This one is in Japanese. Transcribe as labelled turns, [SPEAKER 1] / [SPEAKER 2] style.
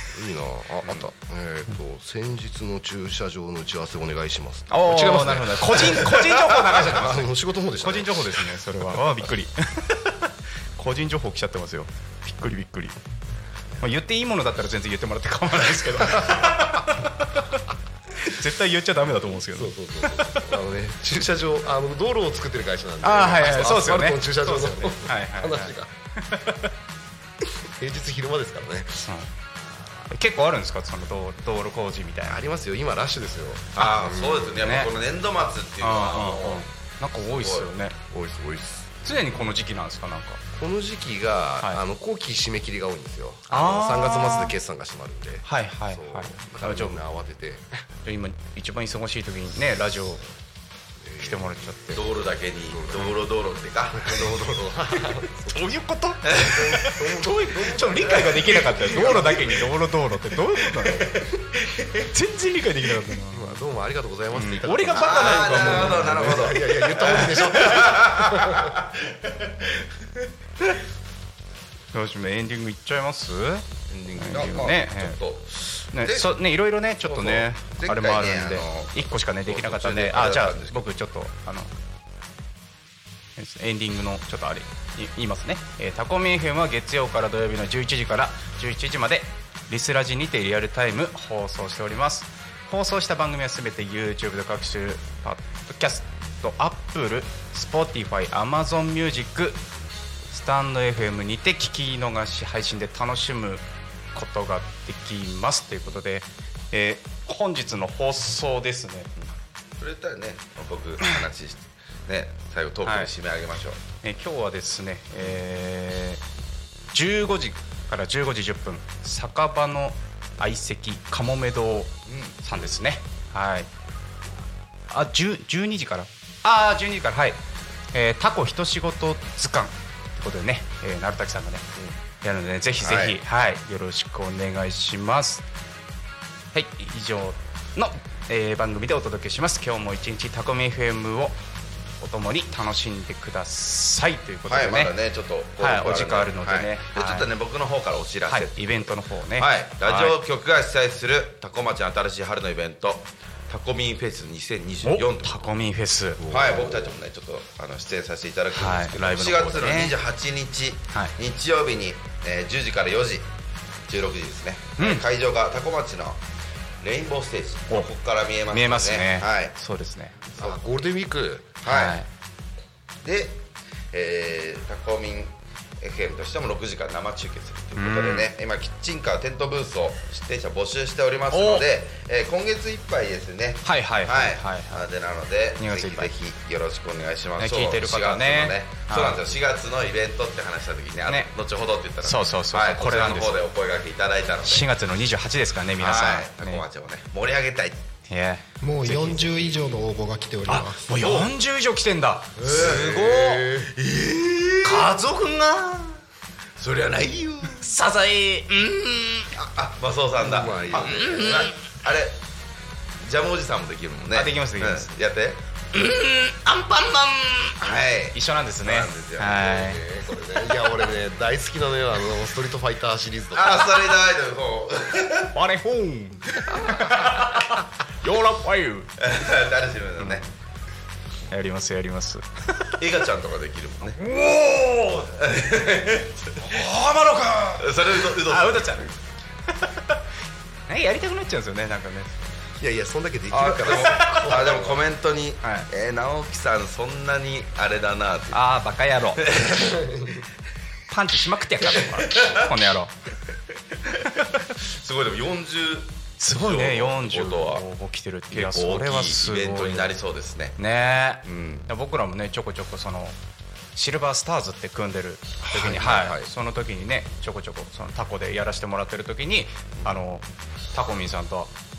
[SPEAKER 1] いいなああったえっと先日の駐車場の打ち合わせお願いします
[SPEAKER 2] おー
[SPEAKER 1] 違います
[SPEAKER 2] な
[SPEAKER 1] ね
[SPEAKER 2] るほど個 人個人情報流しちゃってま
[SPEAKER 1] あ
[SPEAKER 2] す
[SPEAKER 1] の仕事の方でした
[SPEAKER 2] 個
[SPEAKER 1] ね
[SPEAKER 2] 人情報ですねそれ はあーびっくり個人情報来ちゃってますよびっくりびっくり、まあ、言っていいものだったら全然言ってもらって構わないです けど絶対言っちゃダメだと思うんですけど
[SPEAKER 1] そうそうそうそうあのね駐車場あの道路を作ってる会社なんで
[SPEAKER 2] あーはいはい
[SPEAKER 1] の
[SPEAKER 2] そうですよね
[SPEAKER 1] アスファルトの駐車場の
[SPEAKER 2] そうですよねはいはいはい
[SPEAKER 1] 話が平日昼間ですからね
[SPEAKER 2] うん結構あるんですかその道道路工事みたいな
[SPEAKER 1] ありますよ今ラッシュですよ
[SPEAKER 3] ああ、そうですね。
[SPEAKER 2] ね
[SPEAKER 3] やっぱこの年度末っていうのは
[SPEAKER 2] あーあー
[SPEAKER 3] も
[SPEAKER 2] あーなんか多いですよね
[SPEAKER 3] う、多いです、多いです。
[SPEAKER 2] 常にこの時期なんですかなんか
[SPEAKER 1] この時期が、
[SPEAKER 2] い
[SPEAKER 1] あの後期締め切りが多いんですよ
[SPEAKER 2] あー
[SPEAKER 1] あの3月末で決算が閉まるんで
[SPEAKER 2] はいはい
[SPEAKER 1] そう
[SPEAKER 2] はい
[SPEAKER 1] だからみんな慌てて
[SPEAKER 2] 今一番忙しい時にねラジオ来てもらっちゃって
[SPEAKER 3] 道路だけに道路道路って か
[SPEAKER 2] どういうこと どういうちょっと理解ができなかったよ道路だけに道路道路ってどういうことなの全然理解できなかったな
[SPEAKER 1] まあどうもありがとうございますって言った
[SPEAKER 2] 俺がバカな
[SPEAKER 3] あ
[SPEAKER 2] のかも
[SPEAKER 3] あーなるほどなるほど
[SPEAKER 1] いやいや言ったもんでしょ
[SPEAKER 2] どうしようエンディングいっちゃいます
[SPEAKER 3] エンディング
[SPEAKER 2] エンディング
[SPEAKER 3] が
[SPEAKER 2] ね
[SPEAKER 3] まあちょっと
[SPEAKER 2] ね
[SPEAKER 3] で
[SPEAKER 2] そうねいろいろねちょっとね
[SPEAKER 3] そうそ
[SPEAKER 2] あ
[SPEAKER 3] う
[SPEAKER 2] れもあるん
[SPEAKER 3] 前回
[SPEAKER 2] で
[SPEAKER 3] ねあの
[SPEAKER 2] 一個しかねできなかったんで
[SPEAKER 3] そうそう
[SPEAKER 2] あじゃあ
[SPEAKER 3] 途中であれだったんですけ
[SPEAKER 2] 僕ちょっとあのエンディングのちょっとあれい言いますね、えータコミ FM は月曜から土曜日の11時から11時までリスラジにてリアルタイム放送しております放送した番組はすべて YouTube で各種パッドキャスト Apple、Spotify、Amazon Music スタンド FM にて聞き逃し配信で楽しむことができますということで、えー本日の放送ですね、
[SPEAKER 3] それとはね僕話してね最後トークで締め上げましょう
[SPEAKER 2] えー今日はですね、えー15時から15時10分酒場の相席かもめ堂さんですね、はいあ10 12時からああ12時からはい、えータコ一仕事図鑑ことでね、えー、鳴滝さんがね、やるので、ね、ぜひぜひ、はい、よろしくお願いします。はい、以上の、えー番組でお届けします。今日も一日タコミ FM をおともに楽しんでくださいということ
[SPEAKER 3] は
[SPEAKER 2] で
[SPEAKER 3] い、
[SPEAKER 2] ね。
[SPEAKER 3] まだね、ちょっと、
[SPEAKER 2] はいお時間あるのでね
[SPEAKER 3] はいで
[SPEAKER 2] はい
[SPEAKER 3] ちょっとね、僕の方からお知ら
[SPEAKER 2] はい
[SPEAKER 3] せ。
[SPEAKER 2] イベントの方ね。
[SPEAKER 3] はい、ラジオ
[SPEAKER 2] はい
[SPEAKER 3] 局が主催するタコ町の新しい春のイベントタコミンフェス2024
[SPEAKER 2] お
[SPEAKER 3] と
[SPEAKER 2] タコミフェス。
[SPEAKER 3] はい、僕たちもねちょっとあの出演させていただくんですけど、
[SPEAKER 2] はいライブの
[SPEAKER 3] 4
[SPEAKER 2] 方
[SPEAKER 3] 月
[SPEAKER 2] で
[SPEAKER 3] の
[SPEAKER 2] ね
[SPEAKER 3] 28日、
[SPEAKER 2] はい
[SPEAKER 3] 日曜日に、えー10時から4時16時ですね、
[SPEAKER 2] うん
[SPEAKER 3] 会場がタコ町のレインボーステージ
[SPEAKER 2] お
[SPEAKER 3] ここから見えます
[SPEAKER 2] 見えますね。
[SPEAKER 3] はい、
[SPEAKER 2] そうですね。
[SPEAKER 1] あゴールデンウィーク
[SPEAKER 3] はいで、えータコミン FM としても6時間生中継するということでね、今キッチンカーテントブースを出店者募集しておりますので、えー今月いっぱいですね
[SPEAKER 2] はいはいはいはい
[SPEAKER 3] あでなので
[SPEAKER 2] 二月
[SPEAKER 3] ぜ
[SPEAKER 2] いっ
[SPEAKER 3] ひ
[SPEAKER 2] ぱい
[SPEAKER 3] ぜひよろしくお願いします、
[SPEAKER 2] ね聞いてる方ね
[SPEAKER 3] 4月のそうなんですよ4月のイベントって話した時に、ね、あの
[SPEAKER 2] ね
[SPEAKER 3] 後ほどって言ったら
[SPEAKER 2] そうそうそう
[SPEAKER 3] はい、
[SPEAKER 2] こ
[SPEAKER 3] こ
[SPEAKER 2] れ
[SPEAKER 3] れ
[SPEAKER 2] な
[SPEAKER 3] ら
[SPEAKER 2] ん
[SPEAKER 3] の
[SPEAKER 2] です
[SPEAKER 3] 方でお声掛けいただいたので
[SPEAKER 2] 4月の28ですからね皆さん。
[SPEAKER 3] はい、タコ
[SPEAKER 2] ね
[SPEAKER 3] 町をね盛り上げたい
[SPEAKER 2] ね
[SPEAKER 4] もう40以上の応募が来ており
[SPEAKER 2] あ
[SPEAKER 4] ま
[SPEAKER 2] も
[SPEAKER 4] す
[SPEAKER 2] う40以上来てんだ。
[SPEAKER 3] すごい、え家族がそりゃな いよ
[SPEAKER 2] サザエ。
[SPEAKER 3] あ、マスオさんだ。あ、
[SPEAKER 1] うまい
[SPEAKER 3] ああれ、ジャムおじさんもできるもんね。
[SPEAKER 2] あできますできます
[SPEAKER 3] うんやって。はい。
[SPEAKER 2] 一緒なんですね。
[SPEAKER 3] そうなんですよ
[SPEAKER 2] はい。
[SPEAKER 1] これねいや俺ね大好きなのよあのストリートファイターシリーズとか
[SPEAKER 3] あ、それだアイドルそう。
[SPEAKER 2] あれほん。ヨーロッパユ
[SPEAKER 3] 誰しもだね。
[SPEAKER 2] やりますやります。
[SPEAKER 3] エガちゃんとかできるもんね。
[SPEAKER 2] おお。浜野く
[SPEAKER 3] それうどうど
[SPEAKER 2] ん。あ
[SPEAKER 3] さん
[SPEAKER 2] うだちゃん。ねやりたくなっちゃうんですよねなんかね。
[SPEAKER 1] いやいやそんだけできる
[SPEAKER 3] あで
[SPEAKER 1] か
[SPEAKER 3] もあでもコメントに
[SPEAKER 2] はい
[SPEAKER 3] 「えー直樹さんそんなにあれだな」って
[SPEAKER 2] ああバカ 野郎。パンチしまくってやっからこの野郎。
[SPEAKER 3] すごいでも40
[SPEAKER 2] すごいね40
[SPEAKER 3] ことは
[SPEAKER 2] 応募来てるっていや
[SPEAKER 3] 結構
[SPEAKER 2] それは
[SPEAKER 3] 大き
[SPEAKER 2] す
[SPEAKER 3] いイ
[SPEAKER 2] ごい
[SPEAKER 3] ベントになりそうですね
[SPEAKER 2] ねえ、
[SPEAKER 3] ん
[SPEAKER 2] で僕らもねちょこちょこそのシルバースターズって組んでる時に、
[SPEAKER 3] は
[SPEAKER 2] はいい
[SPEAKER 3] はいはい
[SPEAKER 2] その時にねちょこちょこそのタコでやらせてもらってる時に、あのタコミンさんと